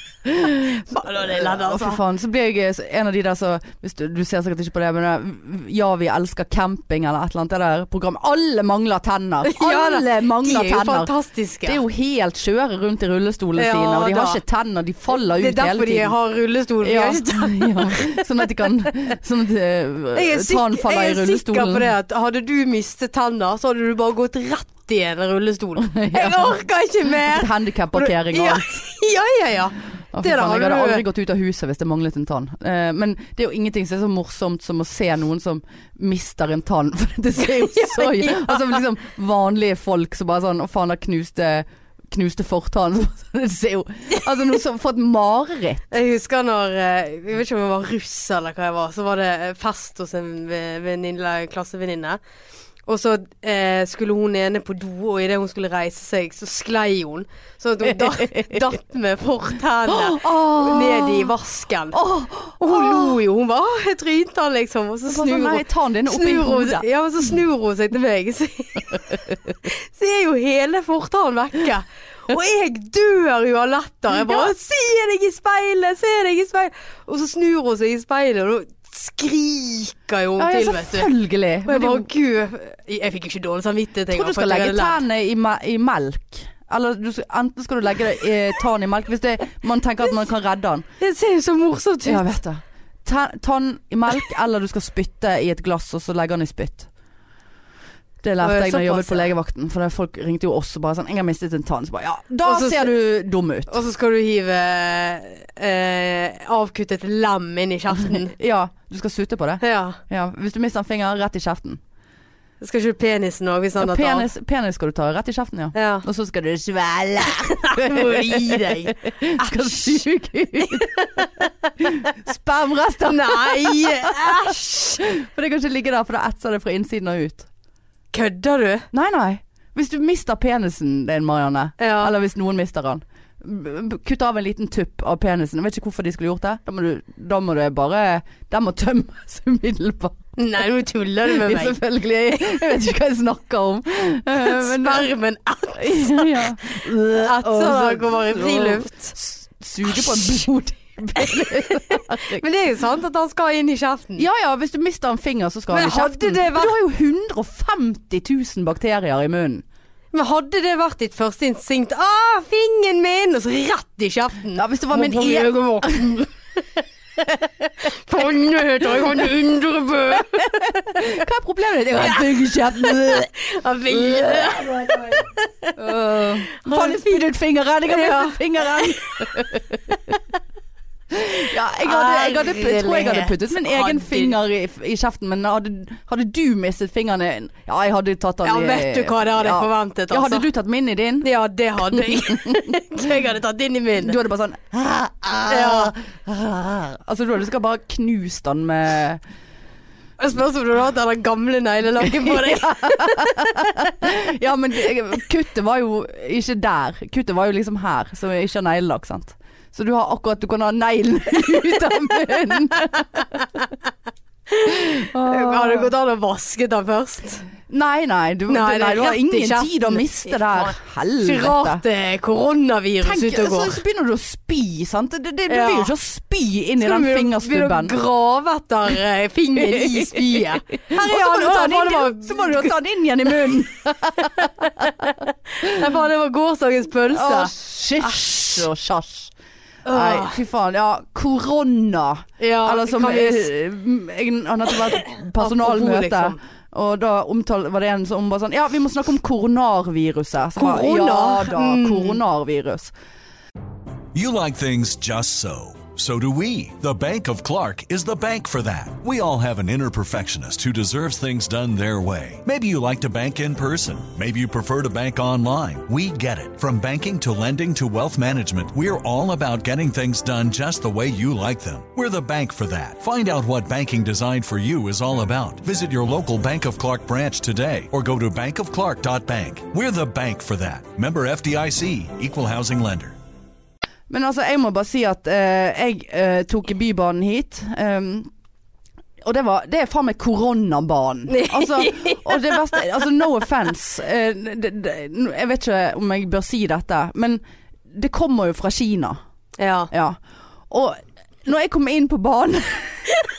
Faen, det er ledd, Å, altså. fy faen. Så blir jeg eh, en av de der som hvis du, du ser sikkert ikke på det, men det er, Ja, vi elsker camping eller et eller annet. Det der programmet. Alle mangler tenner! Ja da, Alle De mangler er jo tenner! fantastiske. Det er jo helt skjøre rundt i rullestolene Ja, sine, og de har da. ikke tenner. De faller ut Det er hele derfor de tiden. har rullestol. Ja. Ja. ja. Sånn at de kan Sånn at Jeg eh, er, tannen sikker, faller i jeg er sikker på rullestolen. det at hadde du mistet tenner, så hadde du bare gått rett i en rullestol. Ja. Jeg orker ikke mer! Handikapparkering og ja, alt. ja, ja, ja. Å, fy det der faen, har Jeg hadde du- aldri gått ut av huset hvis det manglet en tann. Eh, Men det er jo ingenting som er så morsomt som å se noen som mister en tann. For det ser jo så Ja. Altså liksom vanlige folk som bare sånn Å faen, der knuste Knuste fortannen. Det ser jo Altså noen som har fått mareritt. Jeg husker når eh, Jeg vet ikke om jeg var russ eller hva jeg var. Så var det eh, fest hos en ve- venninne- klassevenninne. Og så eh, skulle hun ene på do, og idet hun skulle reise seg, så sklei hun. Sånn at hun datt, datt med fortennene Åh. ned i vasken. Åh. Og hun lo jo. Hun bare «Åh, 'Jeg trynte han', liksom. Og så Bare sånn, snur Nei, hun tannen din er oppi Snur hun, hodet. ja, men så snur hun seg til meg, så, så er jo hele fortannen vekke. Og jeg dør jo av latter. Jeg bare 'Se deg i speilet! Se deg i speilet!' Og så snur hun seg i speilet, og da skriker jo hun Ja, ja, til, vet du. selvfølgelig. Og jeg Men det er jo- bare 'Gud' Jeg fikk jo ikke dårlig samvittighet Jeg tror engang. du skal legge tennene i, me i melk. Eller du, skal- enten skal du legge deg i tann i melk, hvis det, man tenker at man kan redde den. Det ser jo så morsomt ut. Ja, jeg vet det. Ta- Tann i melk, eller du skal spytte i et glass, og så legger han i spytt. Det lærte Oi, jeg da jeg jobbet såpass, på ja. legevakten. For det, folk ringte jo også bare sånn 'Jeg har mistet en tann.' Så bare ja, da Og så- ser du dum ut. Og så skal du hive eh, avkuttet lem inn i kjeften. Ja, du skal sute på det. Ja. Ja, hvis du mister en finger, rett i kjeften. Skal ikke du penisen òg, hvis han Ja, har tatt? penis, penis skal du ta rett i kjeften, ja. Ja. Og så skal du svelle. Må gi deg. Skal suge ut spermrester. Nei, æsj! For det kan ikke ligge der, for da etser det fra innsiden og ut. Kødder du? Nei, nei. Hvis du mister penisen din, Marianne, Ja. eller hvis noen mister den, b- b- kutt av en liten tupp av penisen. Jeg vet ikke hvorfor de skulle gjort det. Da må, du, da må det bare Den må tømmes umiddelbart. Nei, nå tuller du med meg. Selvfølgelig. Jeg vet ikke hva jeg snakker om. Eh, men- eh, Spermen ja. etser deg og bare i friluft. Suge på en blod Men det er jo sant at han skal inn i kjeften. Ja ja, hvis du mister en finger, så skal Men han i hadde kjeften. det vært- Du har jo 150 000 bakterier i munnen. Men hadde det vært ditt første instinkt Å, fingeren min! Og så rett i kjeften. Ja, hvis det var min e... Tannheter, jeg kan undre på Hva er problemet ditt? Jeg har en fugl i kjeften. Øh. Faen, jeg spydde ut fingeren. Jeg har Ja. mistet fingeren. Ja, jeg, hadde, jeg, hadde, jeg tror jeg hadde puttet min egen Herlighet. finger i, i kjeften, men hadde, hadde du mistet fingeren din Ja, jeg hadde tatt den Ja, i vet du hva, det hadde jeg Ja. forventet, Ja, hadde altså. du tatt min i din? Ja, det hadde jeg. jeg hadde tatt inn i min. Du hadde bare sånn Ja. Altså, du hadde skal bare knust den med Jeg spørs om du hadde hatt det gamle neglelakken på deg. Ja, men det- kuttet var jo ikke der. Kuttet var jo liksom her, så jeg ikke har neglelakk, sant. Så du har akkurat Du kan ha neglen ut av munnen. Hadde det gått an å vaske den først? Nei, nei. Du, Nei, nei, du har rett i ingen tid å kjeften. miste der. Ikke Helvete. rart det er koronavirus Tenk, ute og så, går. så begynner du å spy, sant. Det, det, du Ja. vil jo ikke å spy inn i Skal den vi- fingerstubben. Vil du grave etter eh, fingeren i spyet? Her er han, og så og må du ta den inn- det så må du jo ta den inn igjen i munnen. var, faen, det var gårsdagens pølse. Å, Æsj og sjasj. Åh. Nei, fy faen. Ja, korona. Ja, Eller som kan vi- eh, jeg, Han hadde vært personalmøte, Apropos, liksom. og da omtale, var det en som bare sånn Ja, vi må snakke om koronarviruset. Så bare, Korona? Ja da, Mm. koronavirus. You like things just so. So do we. The Bank of Clark is the bank for that. We all have an inner perfectionist who deserves things done their way. Maybe you like to bank in person. Maybe you prefer to bank online. We get it. From banking to lending to wealth management, we're all about getting things done just the way you like them. We're the bank for that. Find out what banking designed for you is all about. Visit your local Bank of Clark branch today or go to bankofclark.bank. We're the bank for that. Member FDIC, equal housing lender. Men altså, jeg må bare si at eh, jeg eh, tok Bybanen hit. ehm, og det, var, det er faen meg koronabanen. Altså, og det verste Altså, no eh, offence. jeg vet ikke om jeg bør si dette, men det kommer jo fra Kina. Ja. Ja. Og når jeg kom inn på banen